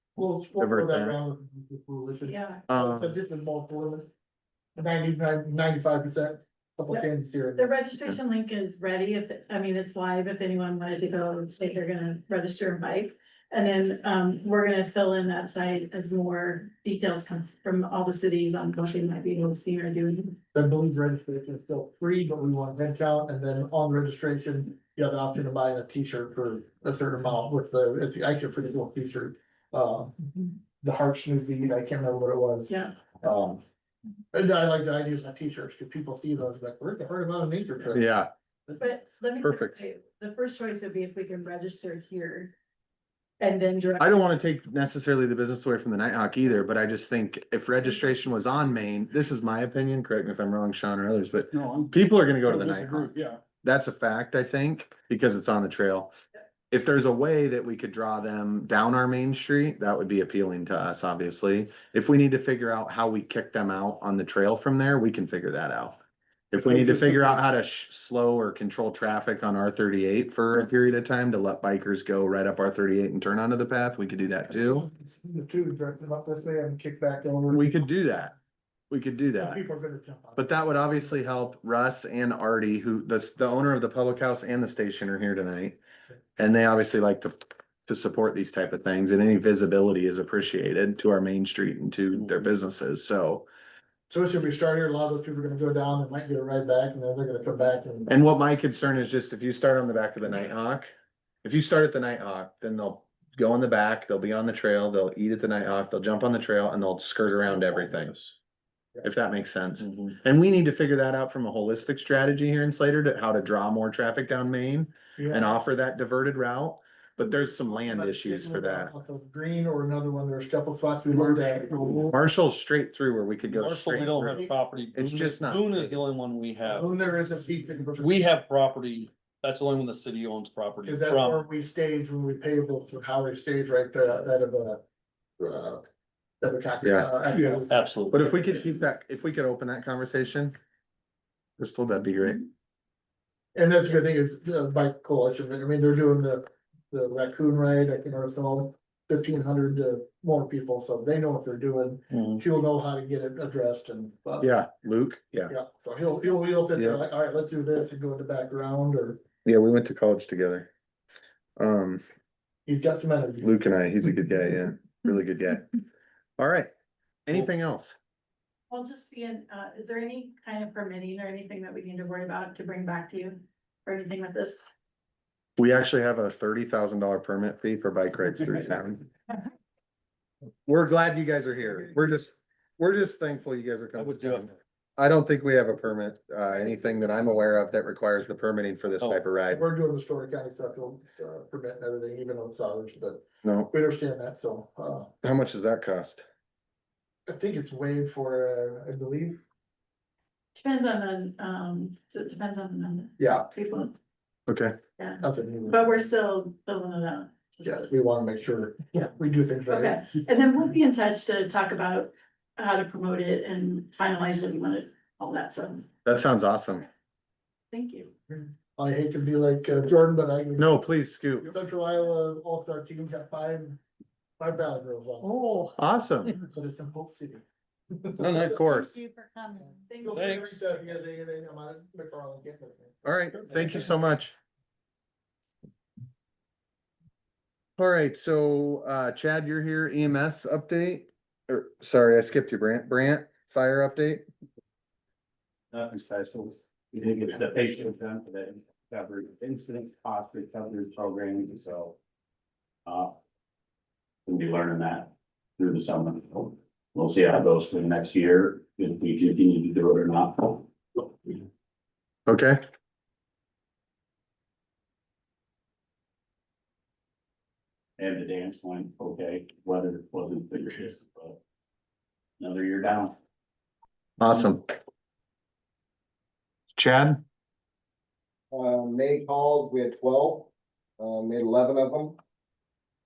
We'll, we'll divert go that that. round with the coalition. Yeah, um, So this is more coalition. Ninety-five, ninety-five percent, couple Yeah. cans here. the registration link is ready if, I mean, it's live if anyone wanted to go and say they're gonna register and bike. And then um, we're gonna fill in that site as more details come from all the cities on what they might be able to see or doing. I believe registration is still free, but we want head count, and then on registration, you have the option to buy a T-shirt for a certain amount with the, it's actually a pretty cool T-shirt. Uh, the heart smoothie, I can't remember what it was. Yeah, Um, and I like the idea of the T-shirts, because people see those, like, where's the heart of Mother nature? trip?" yeah, but let me. Perfect. The first choice would be if we can register here. And then direct. I don't want to take necessarily the business away from the Nighthawk either, but I just think if registration was on Maine, this is my opinion, correct me if I'm wrong, Sean or others, but No, I'm. people are gonna go to the Nighthawk. Yeah. That's a fact, I think, because it's on the trail. If there's a way that we could draw them down our main street, that would be appealing to us, obviously. If we need to figure out how we kick them out on the trail from there, we can figure that out. If we need to figure out how to sh- slow or control traffic on R thirty-eight for a period of time to let bikers go right up R thirty-eight and turn onto the path, we could do that too. The two direct them up this way and kick back over. We could do that. We could do that. People are gonna jump on. But that would obviously help Russ and Artie, who the, the owner of the public house and the station are here tonight. And they obviously like to, to support these type of things and any visibility is appreciated to our main street and to their businesses. So. So should we start here? A lot of those people are gonna go down and might get a ride back and then they're gonna come back and. And what my concern is just if you start on the back of the Nighthawk, if you start at the Nighthawk, then they'll go in the back, they'll be on the trail, they'll eat at the Nighthawk, they'll jump on the trail and they'll skirt around everything. If that makes sense. Mm-hmm. And we need to figure that out from a holistic strategy here in Slater to how to draw more traffic down Main and offer that diverted route. But there's some land issues for that. Green or another one, there's a couple spots we learned that. Marshall straight through where we could go Marshall, straight. we don't through. have property. It's Boone- just not Boone is big. the only one we have. When there is a seat. We have property. That's the only one the city owns property Is that where from. we stage when we pay bills for how we stage right there, that of a. uh, That we talked Yeah. about. Absolutely. But if we could keep that, if we could open that conversation. Crystal, that'd be great. And that's the good thing is, uh, bike coalition, I mean, they're doing the, the raccoon ride, I can all fifteen hundred to more people, so they know what they're doing. Mhm. He'll know how to get it addressed and. uh, Yeah, Luke, yeah. Yeah, so he'll, he'll, he'll sit there like, all right, let's do this and go in the background, or Yeah, we went to college together. Um, he's got some energy. Luke and I, he's a good guy, yeah, really good guy. All right. Anything else? I'll just be in, uh, is there any kind of permitting or anything that we need to worry about to bring back to you? Or anything with this? We actually have a thirty thousand dollar permit fee for bike rides through town. We're glad you guys are here. We're just, we're just thankful you guys are I coming. would do it. I don't think we have a permit, uh, anything that I'm aware of that requires the permitting for this Oh. type of ride. We're doing the story county stuff, he'll, uh, permit and everything, even on salvage, but No, we understand that, so, uh. how much does that cost? I think it's waived for, uh, I believe, Depends on the, um, so it depends on the number yeah, of people, Okay, yeah, nothing new. but we're still filling it out. just Yes, we wanna make sure, yeah, we do things right. Okay, and then we'll be in touch to talk about how to promote it and finalize what you want it, all that, so, that sounds awesome. thank you. I hate to be like uh, Jordan, but I. No, please scoot. Central Iowa All-Star Team got five, five Valley Girls on, Oh. Awesome. but it's in Polk City. No, no, of course. you for coming. Thank Feel you. free to Thanks. reach out if you guys have anything. I'm on McFarland campus. All right, thank you so much. All right, so, uh, Chad, you're here EMS update, or, sorry, I skipped you, Brant, Brant, fire update? Nothing special. We did get the patient done for the recovery, incident cost recovery program, so. Uh. We'll be learning that through the summer. We'll see how it goes for the next year, if we continue to do it or not. Okay. And the dance went okay, weather wasn't the greatest, but. Another year down. Awesome. Chad? Uh, May calls, we had twelve, uh, made eleven of them.